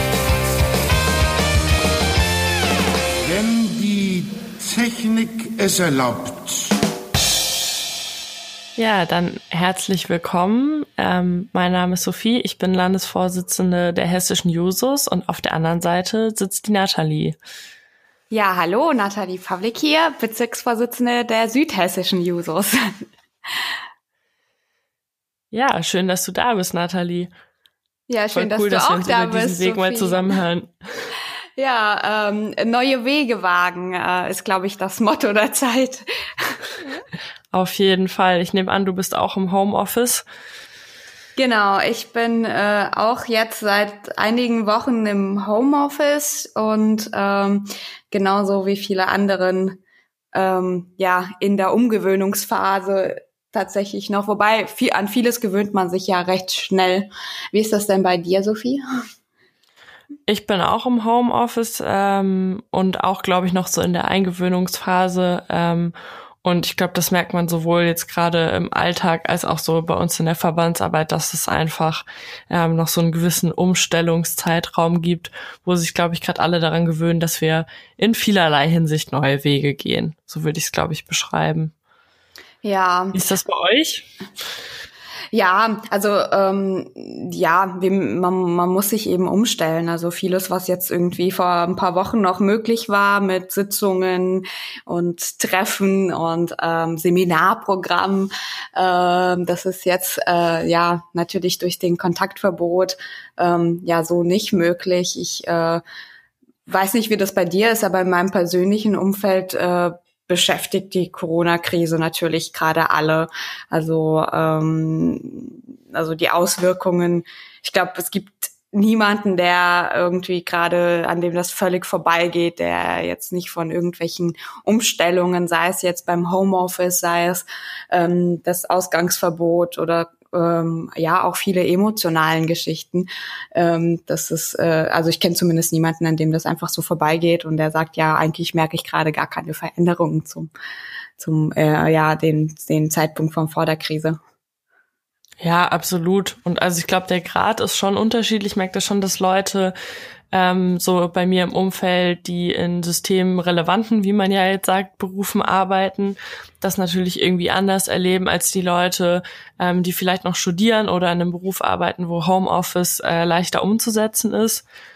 Wenn die Technik es erlaubt. Ja, dann herzlich willkommen. Ähm, mein Name ist Sophie, ich bin Landesvorsitzende der hessischen Jusos und auf der anderen Seite sitzt die Nathalie. Ja, hallo, Nathalie Pavlik hier, Bezirksvorsitzende der südhessischen Jusos. Ja, schön, dass du da bist, Nathalie. Ja, schön, Voll cool, dass du dass auch wir da bist. diesen Weg mal zusammenhören. Ja, ähm, neue Wege wagen äh, ist, glaube ich, das Motto der Zeit. Auf jeden Fall. Ich nehme an, du bist auch im Homeoffice. Genau, ich bin äh, auch jetzt seit einigen Wochen im Homeoffice und ähm, genauso wie viele anderen ähm, ja in der Umgewöhnungsphase tatsächlich noch. Wobei viel, an vieles gewöhnt man sich ja recht schnell. Wie ist das denn bei dir, Sophie? Ich bin auch im Homeoffice ähm, und auch, glaube ich, noch so in der Eingewöhnungsphase. Ähm, und ich glaube, das merkt man sowohl jetzt gerade im Alltag als auch so bei uns in der Verbandsarbeit, dass es einfach ähm, noch so einen gewissen Umstellungszeitraum gibt, wo sich, glaube ich, gerade alle daran gewöhnen, dass wir in vielerlei Hinsicht neue Wege gehen. So würde ich es, glaube ich, beschreiben. Ja, Wie ist das bei euch? Ja, also ähm, ja, wir, man, man muss sich eben umstellen. Also vieles, was jetzt irgendwie vor ein paar Wochen noch möglich war mit Sitzungen und Treffen und ähm, Seminarprogrammen, ähm, das ist jetzt äh, ja natürlich durch den Kontaktverbot ähm, ja so nicht möglich. Ich äh, weiß nicht, wie das bei dir ist, aber in meinem persönlichen Umfeld äh, beschäftigt die Corona-Krise natürlich gerade alle. Also, ähm, also die Auswirkungen. Ich glaube, es gibt niemanden, der irgendwie gerade, an dem das völlig vorbeigeht, der jetzt nicht von irgendwelchen Umstellungen, sei es jetzt beim Homeoffice, sei es ähm, das Ausgangsverbot oder ähm, ja auch viele emotionalen Geschichten. Ähm, das ist, äh, also ich kenne zumindest niemanden, an dem das einfach so vorbeigeht und der sagt, ja, eigentlich merke ich gerade gar keine Veränderungen zum, zum äh, ja, den, den Zeitpunkt von vor der Krise. Ja, absolut. Und also ich glaube, der Grad ist schon unterschiedlich. Ich merke das schon, dass Leute ähm, so bei mir im Umfeld, die in systemrelevanten, wie man ja jetzt sagt, Berufen arbeiten, das natürlich irgendwie anders erleben als die Leute, ähm, die vielleicht noch studieren oder in einem Beruf arbeiten, wo Homeoffice äh, leichter umzusetzen ist.